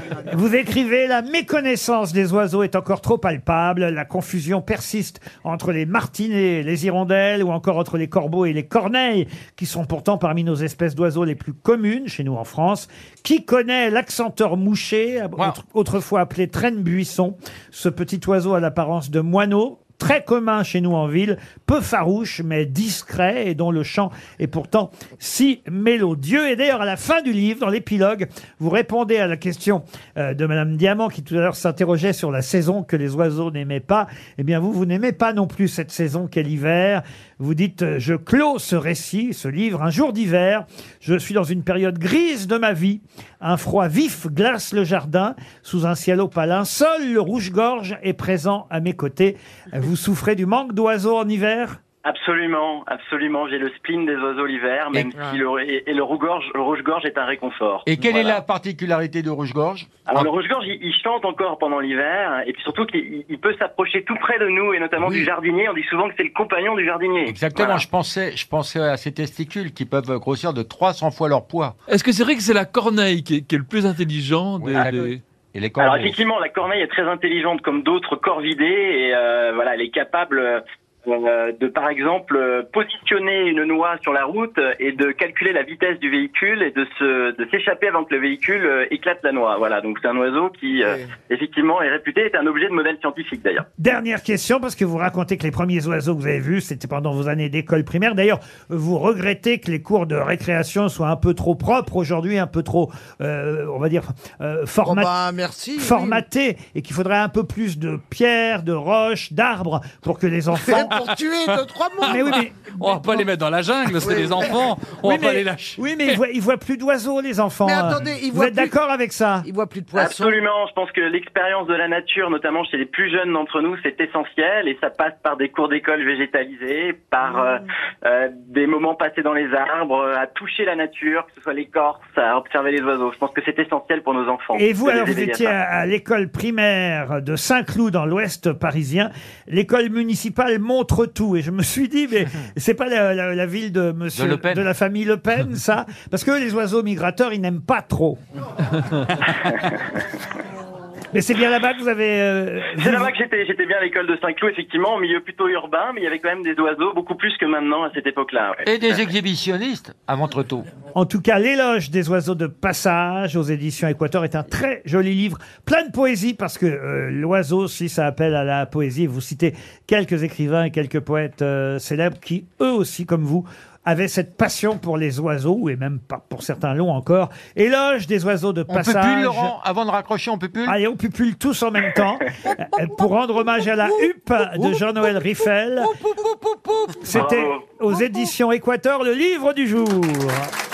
Vous écrivez la méconnaissance des oiseaux est encore trop palpable. La confusion persiste entre les martinets, et les hirondelles ou encore entre les corbeaux et les corneilles, qui sont pourtant parmi nos espèces d'oiseaux les plus communes chez nous en France. Qui connaît l'accenteur mouché, autre- autrefois appelé traîne-buisson, ce petit oiseau à l'apparence de moineau très commun chez nous en ville, peu farouche mais discret et dont le chant est pourtant si mélodieux. Et d'ailleurs, à la fin du livre, dans l'épilogue, vous répondez à la question euh, de Madame Diamant qui tout à l'heure s'interrogeait sur la saison que les oiseaux n'aimaient pas. Eh bien, vous, vous n'aimez pas non plus cette saison qu'est l'hiver. Vous dites, euh, je clôt ce récit, ce livre, un jour d'hiver. Je suis dans une période grise de ma vie. Un froid vif glace le jardin sous un ciel opalin. Seul le rouge-gorge est présent à mes côtés. Euh, Vous souffrez du manque d'oiseaux en hiver Absolument, absolument. J'ai le spleen des oiseaux l'hiver, même si le, et, et le rouge-gorge le rouge-gorge est un réconfort. Et quelle est Voilà. la particularité de Rouge-Gorge Alors le rouge-gorge, il, il chante encore pendant l'hiver, et puis surtout qu'il il- il peut s'approcher tout près de nous, et notamment Oui. du jardinier. On dit souvent que c'est le compagnon du jardinier. Exactement, Voilà. je, pensais, je pensais à ces testicules qui peuvent grossir de 300 fois leur poids. Est-ce que c'est vrai que c'est la corneille qui est, qui est le plus intelligent des, Ouais. des- Et les Alors corbeaux. effectivement, la corneille est très intelligente comme d'autres corvidés, et euh, voilà, elle est capable. euh, euh, de par exemple euh, positionner une noix sur la route et de calculer la vitesse du véhicule et de se de s'échapper avant que le véhicule euh, éclate la noix. Voilà, donc c'est un oiseau qui euh, effectivement est réputé est un objet de modèle scientifique d'ailleurs. Dernière question, parce que vous racontez que les premiers oiseaux que vous avez vus, c'était pendant vos années d'école primaire. D'ailleurs, vous regrettez que les cours de récréation soient un peu trop propres aujourd'hui, un peu trop, euh, on va dire, euh, format- formatés, et qu'il faudrait un peu plus de pierres, de roches, d'arbres pour que les enfants... Pour tuer deux, trois mois Mais oui, mais... On va pas les mettre dans la jungle, c'est Oui. des enfants. On Oui, va pas mais- les lâcher. Oui, mais ils voient, ils voient plus d'oiseaux, les enfants. Mais Euh, attendez, ils vous voient êtes plus- d'accord avec ça Ils voient plus de Absolument, je pense que l'expérience de la nature, notamment chez les plus jeunes d'entre nous, c'est essentiel et ça passe par des cours d'école végétalisés, par euh, Mmh. euh, des moments passés dans les arbres, euh, à toucher la nature, que ce soit l'écorce, à observer les oiseaux. Je pense que c'est essentiel pour nos enfants. Et vous, de les alors, vous éveiller à étiez ça. à, à l'école primaire de Saint-Cloud, dans l'ouest parisien. L'école municipale montre tout. Et je me suis dit, mais c'est pas la, la- la ville de monsieur, De Le Pen. la famille Le Pen, ça? Parce que les oiseaux migrateurs, ils n'aiment pas trop. mais c'est bien là-bas que vous avez, euh, C'est là-bas que j'étais, j'étais bien à l'école de Saint-Cloud, effectivement, au milieu plutôt urbain, mais il y avait quand même des oiseaux, beaucoup plus que maintenant à cette époque-là. ouais. Et des exhibitionnistes à Montretot. En tout cas, L'éloge des oiseaux de passage aux éditions Équateur est un très joli livre, plein de poésie, parce que euh, l'oiseau, si ça appelle à la poésie, vous citez quelques écrivains et quelques poètes euh, célèbres qui, eux aussi, comme vous, avaient cette passion pour les oiseaux, et même pas pour certains longs encore. Éloge des oiseaux de On passage. pupule, Laurent, avant de raccrocher, on Ah, pupule Allez, on pupule tous en même temps euh, pour rendre hommage à la huppe de Jean-Noël Riffel. C'était Bravo. aux éditions Équateur le livre du jour.